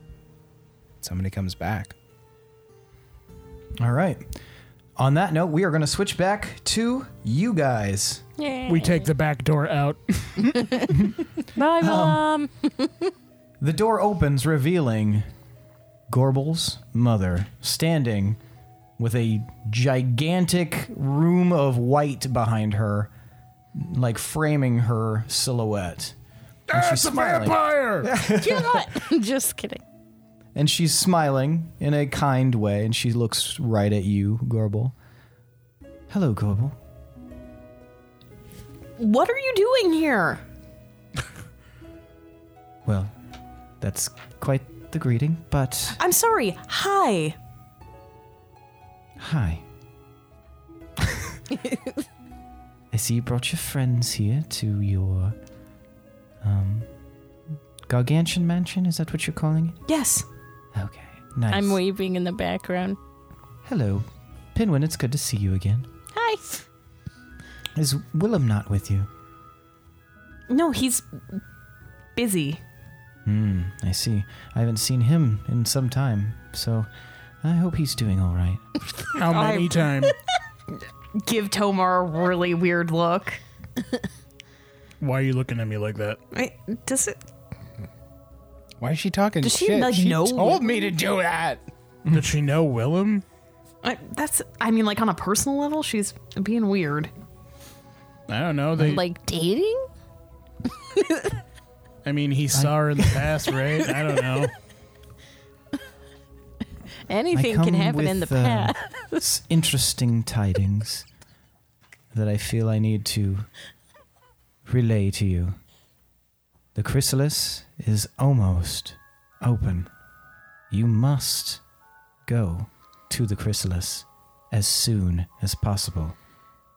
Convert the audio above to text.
somebody comes back. All right. On that note, we are going to switch back to you guys. Yeah. We take the back door out. Um, Bye, mom. The door opens, revealing Gorbel's mother standing with a gigantic room of white behind her, like framing her silhouette. And she's smiling. Just kidding. And she's smiling in a kind way, and she looks right at you, Gorbel. Hello, Gorbel. What are you doing here? Well, that's quite the greeting, but I'm sorry. Hi. hi. I see you brought your friends here to your um, gargantuan mansion. Is that what you're calling Yes. it? Okay, nice. I'm weeping in the background. Hello, Pinwin. It's good to see you again. Hi. Is Willem not with you? No, he's busy. Hmm, I see. I haven't seen him in some time, so I hope he's doing all right. How many I- times? Give Tomar a really weird look. Why are you looking at me like that? Wait, does it? Why is she talking Does she, shit? like, she know- told me to do that. Did she know Willem? I, that's. I mean, like on a personal level, she's being weird. I don't know. They, Like dating? I mean, he saw her in the past, right? I don't know. Anything I can come happen with, in the uh, past. s- interesting tidings that I feel I need to relay to you. The chrysalis is almost open. You must go to the chrysalis as soon as possible.